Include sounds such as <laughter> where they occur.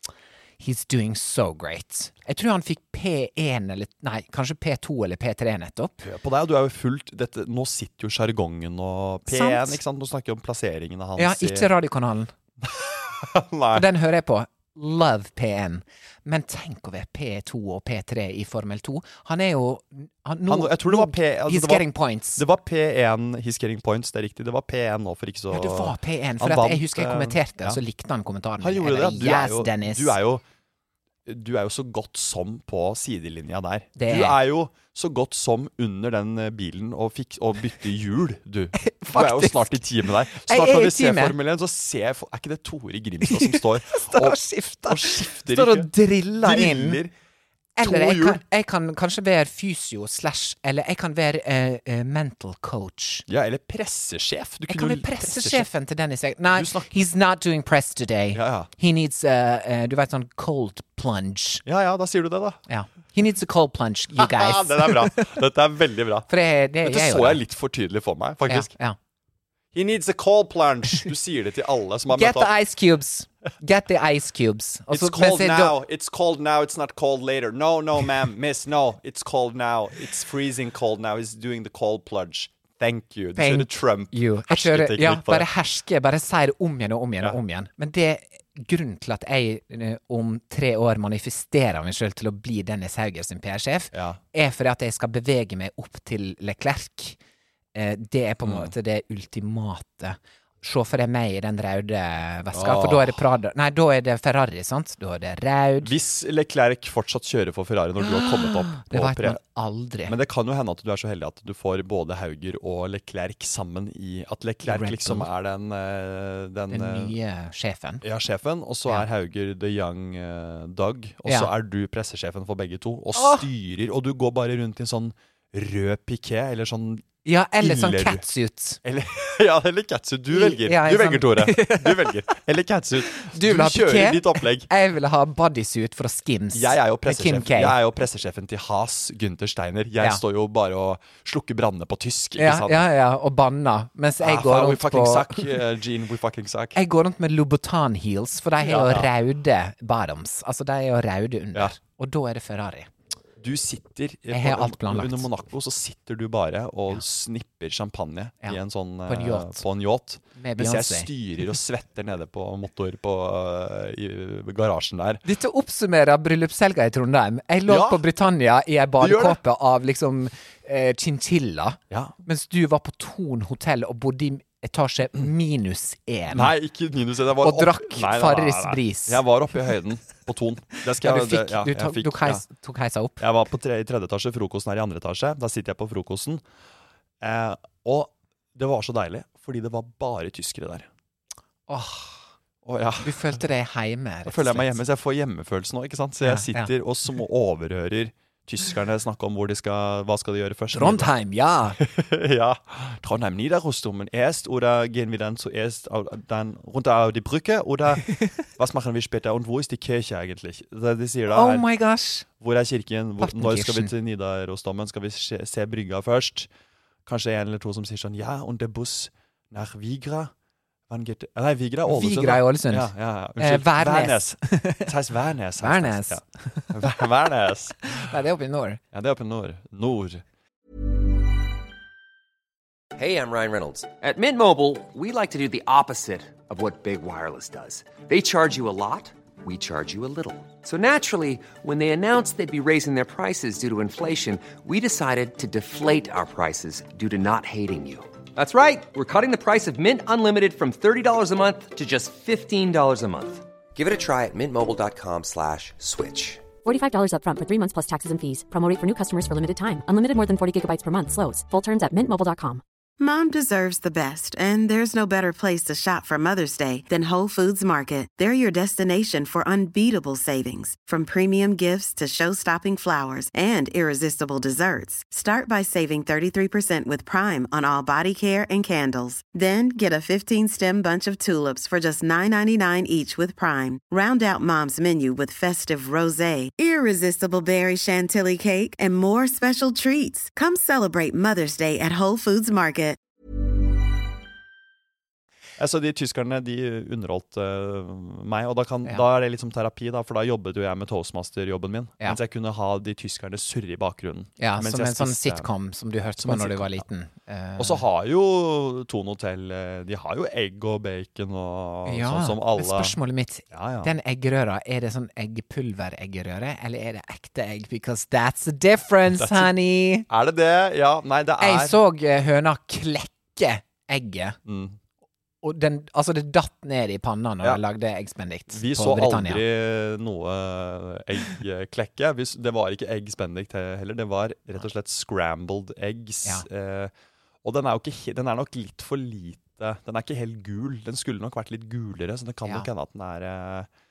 He's doing so great. Jeg tror han fikk P1 eller Nei, kanskje P2 eller P3 nettopp. Hør på deg, og du er jo fullt dette, Nå sitter jo sjargongen og P1, Sant. ikke sant? Nå snakker vi om plasseringene hans. Ja, ikke radiokanalen. <laughs> Og den hører jeg på. Love P1. Men tenk å være P2 og P3 i Formel 2. Han er jo han, nå, Han, jeg tror det var nå- P... altså, det He's var- getting points. Det var P1 He's getting points, det er riktig. Det var P1 nå for ikke så ja, det var P1. Han For at vant, jeg husker jeg eh, kommenterte, ja. så likte han kommentaren. Han min. gjorde det. Jeg bare, Du yes, er, jo, Dennis. du, er jo, du er jo så godt som på sidelinja der. Du er- er jo så godt som under den eh, bilen og, fikk, og bytte hjul, <laughs> du. Du er jo Faktisk. snart i teamet der. Jeg Snart er når i vi ser teamet. Formel 1, så ser jeg for- Er ikke det <laughs> Tore Grimstad som står Står og og skifter. og skifter Står og ikke? driller inn. Driller. Eller To jeg kan, hjul. jeg kan kanskje være fysio slash Eller jeg kan være eh, eh, mental coach. Ja, eller pressesjef. Du Jeg kunne kan jo- bli pressesjefen til Dennis. Jeg. Nei, Du snakker- he's not doing press today. Ja, ja. He needs a, eh, Du vet sånn cold plunge. Ja ja, da sier du det, da. Ja. He needs a cold plunge, <laughs> you guys. Den er bra. Dette er veldig bra. For det, det, Dette <laughs> jeg så jeg litt for tydelig for meg, faktisk. Ja, ja. He needs a cold plunge. Du sier det til alle som har Get møtt opp. the ice cubes. Get the ice cubes. Og så- It's men cold se, da- now. It's cold now. It's not cold later. No, no, ma'am. Miss, no. It's cold now. It's freezing cold now. He's doing the cold plunge. Thank you. Du kjører Thank Trump. you. Jeg kjører, hersketeknikk ja, på bare det. herske, bare si det om igjen og om igjen og om igjen. Men det er grunnen til at jeg eh, om tre år manifesterer meg sjøl til å bli Dennis Hauger sin PR-sjef, Ja. er fordi at jeg skal bevege meg opp til Leclerc. Eh, Det er på Mm. en måte det ultimate. Se for deg meg i den røde veska, for da er det Prada Nei, da er det Ferrari, sant? Da er det rød. Hvis Leclerc fortsatt kjører for Ferrari når du har kommet opp <gasps> Det på veit pre... man aldri. Men det kan jo hende at du er så heldig at du får både Hauger og Leclerc sammen i At Leclerc Red Bull. liksom er den, eh, den, Den eh, nye sjefen. ja, sjefen, og så er Hauger the young eh, Doug, og så Ja. er du pressesjefen for begge to, og styrer, og du går bare rundt i en sånn rød piké, eller sånn Ja, eller sånn Iller. catsuit. eller, <laughs> ja, eller catsuit. Du velger. Ja, du jeg velger, Tore. <laughs> Du velger. Eller catsuit. Du vil ha kjører piké. ditt opplegg. Jeg vil ha bodysuit fra Skims. Jeg er jo Med Kim pressesjefen, K. jeg er jo pressesjefen til Has Gunther Steiner. Jeg Ja. står jo bare og slukker brannene på tysk. Ikke ja, sant? ja, ja, og banna. Mens jeg Ah, går faen, we rundt fucking suck, på eh, Gene, we fucking suck. Jeg går rundt med Lobotan heels, for de har jo røde bottoms. Altså, de er jo røde under. Ja. Og da er det Ferrari. Du sitter eh, Jeg har på- alt planlagt. Under Monaco så sitter du bare og snipper champagne Ja. i en sånn eh, På en yacht. På en yacht. Med Mens jeg Beyoncé. styrer og svetter nede på motor på eh, i garasjen der. Dette oppsummerer bryllupshelga i Trondheim. Jeg lå Ja. på Britannia i ei gjør det. badekåpe av liksom eh, chinchilla, Ja. mens du var på Thon hotell og bodde i etasje minus én. Nei, ikke minus det var Og opp- drakk Nei, nei, nei, Farris nei. Bris. Jeg var oppe i høyden, på Ton. Det skal Ja, du jeg- det- fikk, ja, du jeg tok, fikk- tok, heis, tok heisa opp. Jeg var på tre, i tredje etasje, frokosten er i andre etasje. Da sitter jeg på frokosten. Eh, og det var så deilig, fordi det var bare tyskere der. Åh, Og ja, du følte deg hjemme. rett da og føler jeg meg slett. hjemme, så jeg får hjemmefølelse nå. ikke sant? Så Ja, jeg sitter og som overhører tyskerne snakke om hvor de skal, hva skal de gjøre først. Trondheim, ja! <laughs> ja. Trondheim Niederrüstung erst, oder gehen wir dann zuerst au- dann runter auf die Brücke, <laughs> oder was machen wir später, und wo ist die Kirche eigentlich? Så De sier da Oh her- my gosh! Hvor er kirken? Hvor, når skal vi Partenkirchen. til Nidarosdomen? Skal vi se, se brygga først? Kanskje en eller to som sier sånn Ja, und der Bus nach Vigra? Wann geht Ah, Nei, Vigra er Ålesund. Vigra er da. Ålesund. Ja, ja, ja. Eh, Unnskyld. Værnes. Værnes. Det heißt Værnes. heißt Værnes. das, Ja. <laughs> Vær- Værnes. <laughs> Nei, det er oppe i nord. Ja, det er oppe i nord. Nord. Hey, I'm Ryan Reynolds. At Mint Mobile, we like to do the opposite of what Big Wireless does. They charge you a lot, we charge you a little. So naturally, when they announced they'd be raising their prices due to inflation, we decided to deflate our prices due to not hating you. That's right. We're cutting the price of Mint Unlimited from $30 a month to just $15 a month. Give it a try at mintmobile.com slash switch. $45 upfront for three months plus taxes and fees. Promo rate for new customers for limited time. Unlimited more than 40 gigabytes per month. Slows. Full terms at mintmobile.com. Mom deserves the best, and there's no better place to shop for Mother's Day than Whole Foods Market. They're your destination for unbeatable savings, from premium gifts to show-stopping flowers and irresistible desserts. Start by saving 33% with Prime on all body care and candles. Then get a 15-stem bunch of tulips for just $9.99 each with Prime. Round out Mom's menu with festive rosé, irresistible berry chantilly cake, and more special treats. Come celebrate Mother's Day at Whole Foods Market. Altså, de tyskerne de underholdt eh, meg, og da, kan, Ja. da er det litt som terapi, da, for da jobbet jo jeg med toastmaster-jobben min. Ja. Mens jeg kunne ha de tyskerne surre i bakgrunnen. Ja, Mens som jeg en sånn spiste- sitcom som du hørte Som på en når du var sitcom, liten. Eh, Og så har jo Tone Hotell eh, De har jo egg og bacon og ja, sånn som men alle Spørsmålet mitt Ja, ja. Den eggerøra, er det sånn eggepulvereggerøre, eller er det ekte egg? Because that's the difference, That's it. honey! Er det det? Ja. Nei, det er Jeg så eh, høna klekke egget. Mm. Og den, altså det datt ned i panna når Ja. jeg lagde eggsbendikt Vi på så Britannia. aldri noe eh, eggklekke. Vi s- Det var ikke egg spendict he- heller. Det var rett og slett scrambled eggs. Eh, og den er jo ikke he- Den er nok litt for lite Den er ikke helt gul. Den skulle nok vært litt gulere, så det kan Ja. nok hende at den er eh,